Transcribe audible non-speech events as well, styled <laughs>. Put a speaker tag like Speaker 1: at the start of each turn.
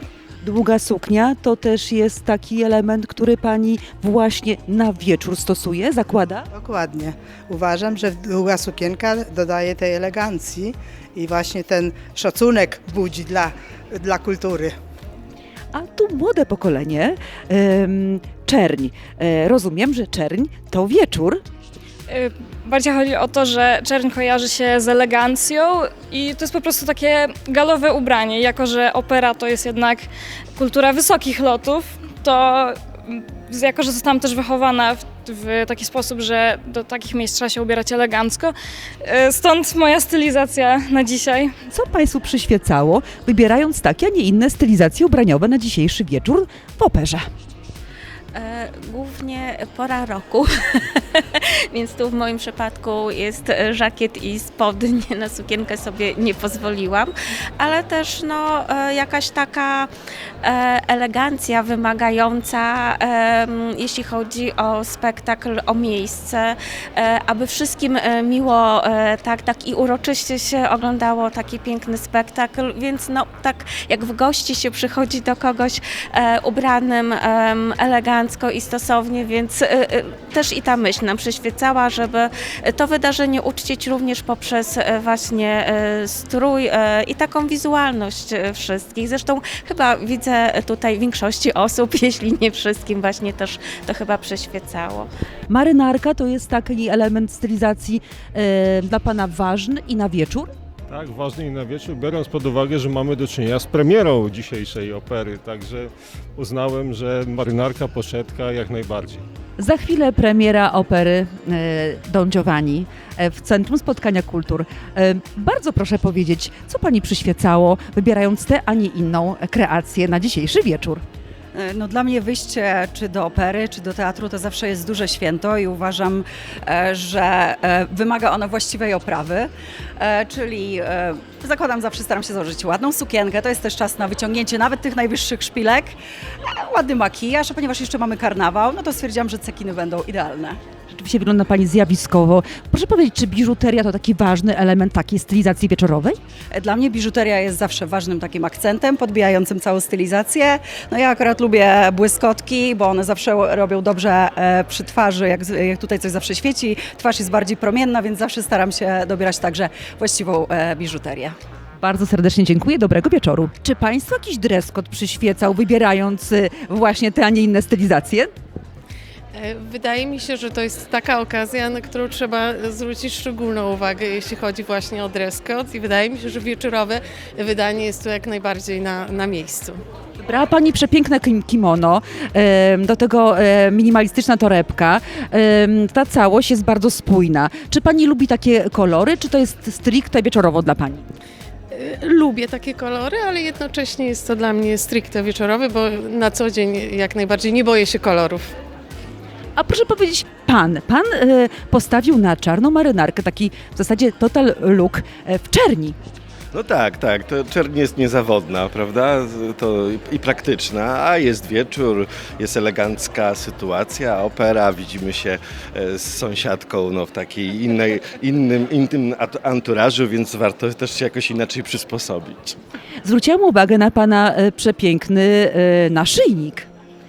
Speaker 1: Długa suknia to też jest taki element, który pani właśnie na wieczór stosuje, zakłada?
Speaker 2: Dokładnie. Uważam, że długa sukienka dodaje tej elegancji i właśnie ten szacunek budzi dla, dla kultury.
Speaker 1: A tu młode pokolenie, czerń. E, rozumiem, że czerń to wieczór.
Speaker 3: Y, Bardziej chodzi o to, że czerń kojarzy się z elegancją i to jest po prostu takie galowe ubranie. Jako, że opera to jest jednak kultura wysokich lotów, to mm, jako, że zostałam też wychowana w, w taki sposób, że do takich miejsc trzeba się ubierać elegancko, y, stąd moja stylizacja na dzisiaj.
Speaker 1: Co Państwu przyświecało, wybierając takie, a nie inne stylizacje ubraniowe na dzisiejszy wieczór w operze?
Speaker 4: E, Głównie pora roku, <laughs> więc tu w moim przypadku jest e, żakiet i spodnie, na sukienkę sobie nie pozwoliłam, ale też no, e, jakaś taka e, elegancja wymagająca, em, jeśli chodzi o spektakl, o miejsce, e, aby wszystkim e, miło e, tak, tak i uroczyście się oglądało taki piękny spektakl, więc no tak jak w gości się przychodzi do kogoś e, ubranym elegancko i stosownie, więc e, e, też i ta myśl nam przyświecała, żeby to wydarzenie uczcić również poprzez e, właśnie strój i taką wizualność wszystkich. Zresztą chyba widzę tutaj większości osób, <laughs> jeśli nie wszystkim, właśnie też to chyba przyświecało.
Speaker 1: Marynarka to jest taki element stylizacji dla Pana ważny i na wieczór?
Speaker 5: Tak, ważny i na wieczór, biorąc pod uwagę, że mamy do czynienia z premierą dzisiejszej opery, także uznałem, że marynarka, poszetka jak najbardziej.
Speaker 1: Za chwilę premiera opery e, Don Giovanni e, w Centrum Spotkania Kultur. E, Bardzo proszę powiedzieć, co Pani przyświecało, wybierając tę, a nie inną kreację na dzisiejszy wieczór?
Speaker 6: E, No dla mnie wyjście czy do opery, czy do teatru to zawsze jest duże święto i uważam, e, że e, wymaga ono właściwej oprawy, czyli zakładam zawsze, staram się założyć ładną sukienkę, to jest też czas na wyciągnięcie nawet tych najwyższych szpilek, ładny makijaż, a ponieważ jeszcze mamy karnawał, no to stwierdziłam, że cekiny będą idealne.
Speaker 1: Rzeczywiście wygląda Pani zjawiskowo. Proszę powiedzieć, czy biżuteria to taki ważny element takiej stylizacji wieczorowej?
Speaker 6: E, Dla mnie biżuteria jest zawsze ważnym takim akcentem, podbijającym całą stylizację. No ja akurat lubię błyskotki, bo one zawsze robią dobrze e, przy twarzy, jak, jak tutaj coś zawsze świeci. Twarz jest bardziej promienna, więc zawsze staram się dobierać także właściwą e, biżuterię.
Speaker 1: Bardzo serdecznie dziękuję, dobrego wieczoru. Czy Państwu jakiś dress code przyświecał, wybierając y, właśnie te, a nie inne stylizacje?
Speaker 7: E, Wydaje mi się, że to jest taka okazja, na którą trzeba zwrócić szczególną uwagę, jeśli chodzi właśnie o dress code i wydaje mi się, że wieczorowe wydanie jest tu jak najbardziej na, na miejscu.
Speaker 1: Brała Pani przepiękne kim- kimono, do tego e, minimalistyczna torebka. Ta całość jest bardzo spójna. Czy Pani lubi takie kolory, czy to jest stricte wieczorowo dla Pani?
Speaker 7: E, Lubię takie kolory, ale jednocześnie jest to dla mnie stricte wieczorowe, bo na co dzień jak najbardziej nie boję się kolorów.
Speaker 1: A proszę powiedzieć, Pan, Pan e, postawił na czarną marynarkę, taki w zasadzie total look e, w czerni.
Speaker 8: No tak, tak, to czerń jest niezawodna, prawda? To i praktyczna, a jest wieczór, jest elegancka sytuacja, opera, widzimy się e, z sąsiadką no, w takiej innej, innym, innym at- anturażu, więc warto też się jakoś inaczej przysposobić.
Speaker 1: Zwróciłam uwagę na Pana e, przepiękny e, naszyjnik.